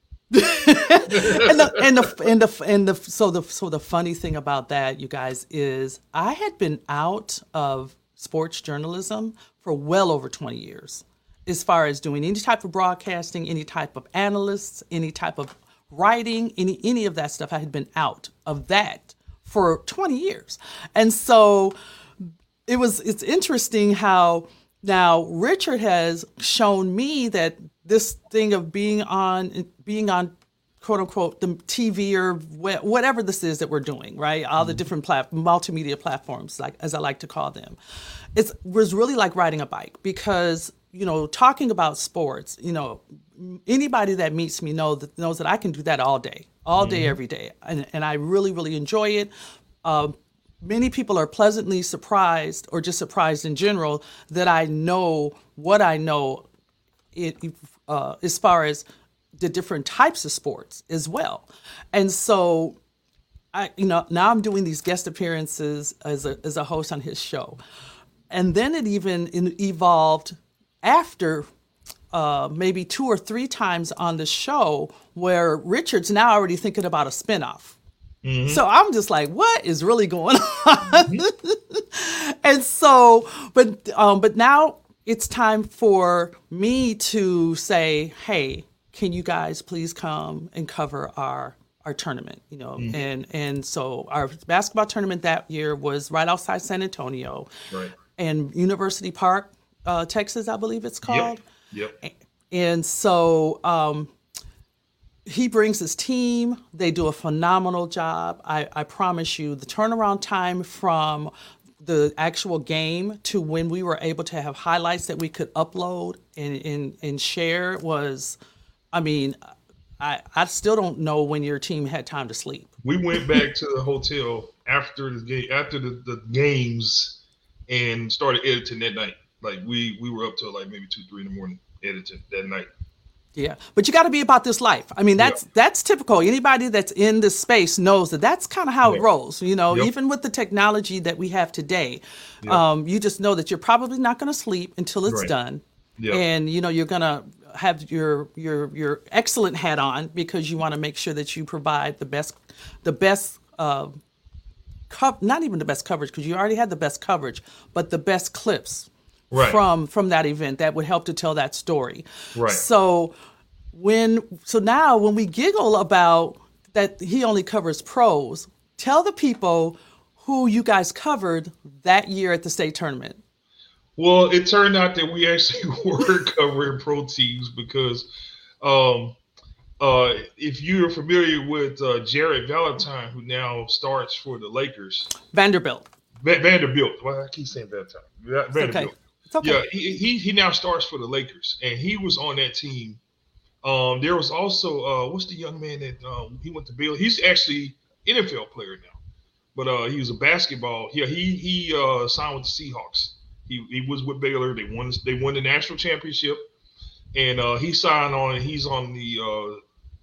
and, the, and the and the and the so the so the funny thing about that, you guys, is I had been out of sports journalism for well over 20 years as far as doing any type of broadcasting, any type of analysts, any type of writing, any any of that stuff. I had been out of that for 20 years. And so it was it's interesting how now Richard has shown me that this thing of being on being on quote unquote the TV or whatever this is that we're doing, right? All the mm-hmm. different plat- multimedia platforms, like as I like to call them, it was really like riding a bike because you know talking about sports, you know anybody that meets me know that knows that I can do that all day, all day, mm-hmm. every day, and, and I really really enjoy it. Uh, many people are pleasantly surprised or just surprised in general that I know what I know it, uh, as far as the different types of sports as well. And so I, you know, now I'm doing these guest appearances as a, as a host on his show. And then it even evolved after uh, maybe two or three times on the show where Richard's now already thinking about a spinoff. Mm-hmm. So I'm just like, what is really going on? Mm-hmm. and so, but um, but now it's time for me to say, hey, can you guys please come and cover our our tournament you know? Mm-hmm. and and so our basketball tournament that year was right outside san antonio. Right. And university park uh, texas i believe it's called. Yep, yep. and so um, he brings his team. They do a phenomenal job. I, I promise you the turnaround time from the actual game to when we were able to have highlights that we could upload and, and, and share was I mean, I I still don't know when your team had time to sleep. We went back to the hotel after the game after the, the games and started editing that night. Like we we were up till like maybe two three in the morning editing that night. Yeah, but you got to be about this life. I mean, that's yeah. that's typical. Anybody that's in this space knows that that's kind of how yeah. it rolls. You know, yep. even with the technology that we have today, yep. um, you just know that you're probably not going to sleep until it's right. done, yep. and you know you're going to have your your your excellent hat on because you want to make sure that you provide the best the best uh, co- not even the best coverage because you already had the best coverage, but the best clips right. from from that event that would help to tell that story. Right. So when so now when we giggle about that he only covers pros, tell the people who you guys covered that year at the state tournament. Well, it turned out that we actually were covering pro teams because um, uh, if you're familiar with uh, Jarred Valentine, who now starts for the Lakers, Vanderbilt. Va- Vanderbilt. Well, I keep saying Valentine. Vanderbilt. Okay. Okay. Yeah, he, he, he now starts for the Lakers, and he was on that team. Um, there was also uh, what's the young man that um, he went to Bill? He's actually NFL player now, but uh, he was a basketball. Yeah, he he uh, signed with the Seahawks. He, he was with Baylor. They won they won the national championship, and uh, he signed on. He's on the uh,